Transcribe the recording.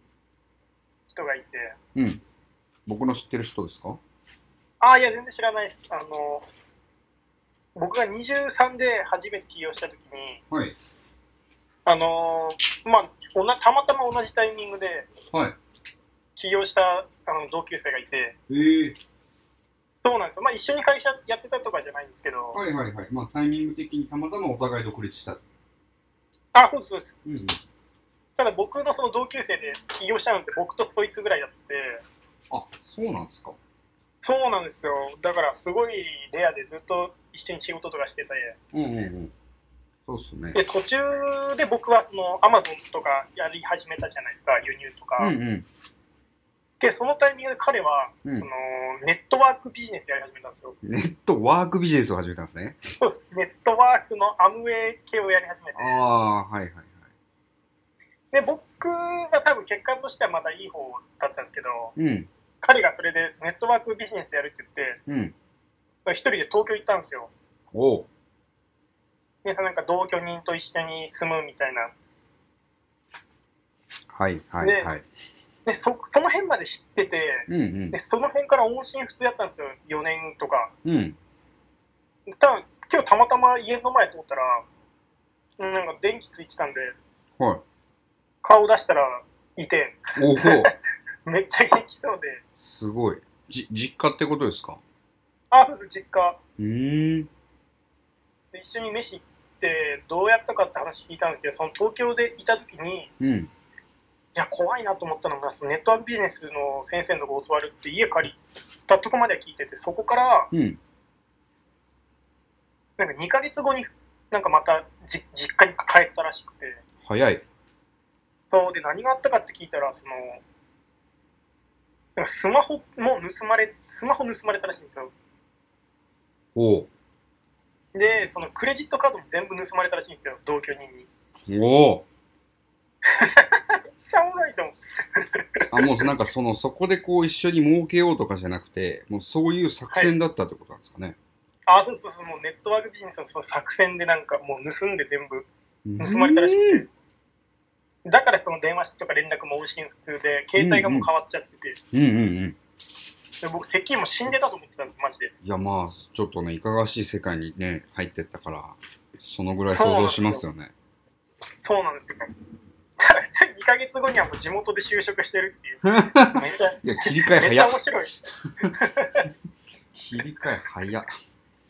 人がいて、うん。僕の知ってる人ですかああ、いや、全然知らないです。あの、僕が23で初めて起業した時に、はい。あのーまあ、おなたまたま同じタイミングではい。起業したあの同級生がいて、ええそうなんですよ。まあ、一緒に会社やってたとかじゃないんですけど、はいはいはい。まあタイミング的にたまたまお互い独立した。あ、そうです、そうです。うん、うん。ただ僕のその同級生で起業したのって僕とそいつぐらいだって、あ、そうなんですか。そうなんですよ。だからすごいレアでずっと一緒に仕事とかしてて、うんうんうん。そうっすね。で、途中で僕はその Amazon とかやり始めたじゃないですか、輸入とか。うんうん。で、そのタイミングで彼は、うんそのネットワークビジネスやり始めたんですよ。ネットワークビジネスを始めたんですね。そうです。ネットワークのアムウェイ系をやり始めて。ああー、はいはいはい。で、僕が多分結果としてはまたいい方だったんですけど、うん。彼がそれでネットワークビジネスやるって言って、うん。一人で東京行ったんですよ。おう。で、そのなんか同居人と一緒に住むみたいな。はいはねいはい。で、そ、その辺まで知ってて、うんうんで、。その辺から音信不通やったんですよ。4年とか。うん。で多分今日たまたま家の前通ったら、うんなんか電気ついてたんで、はい。顔出したらいて、おお。めっちゃ元気そうで、すごい。じ、実家ってことですかあ、そうです、実家。うーん。で一緒に飯行って、どうやったかって話聞いたんですけど、その東京でいた時に、うん。いや、怖いなと思ったのが、そのネットワークビジネスの先生のとこ教わるって家借りたとこまでは聞いてて、そこから、うん。なんか2ヶ月後に、なんかまたじ実家に帰ったらしくて、早い。そうで何があったかって聞いたら、その、なんかスマホも盗まれ、スマホ盗まれたらしいんですよ。おう。で、そのクレジットカードも全部盗まれたらしいんですよ、同居人に。めっおお。ちゃおもろいと思う。あ、もうなんかその、そこでこう一緒に儲けようとかじゃなくて、もうそういう作戦だったってことなんですかね。あ、そうそうそう、もうネットワークビジネスのその作戦でなんかもう盗んで全部うん盗まれたらしくて。だからその電話とか連絡も音信不通で、携帯がもう変わっちゃってて、うんうんうん。で僕、てっきりもう死んでたと思ってたんです、マジで。いやまあ、ちょっとね、いかがわしい世界にね、入ってったから、そのぐらい想像しますよね。そうなんですよ。ただ、2ヶ月後にはもう地元で就職してるっていう。めっちゃ、いや、切り替えめっちゃ早っ面。白い。切り替え早っ。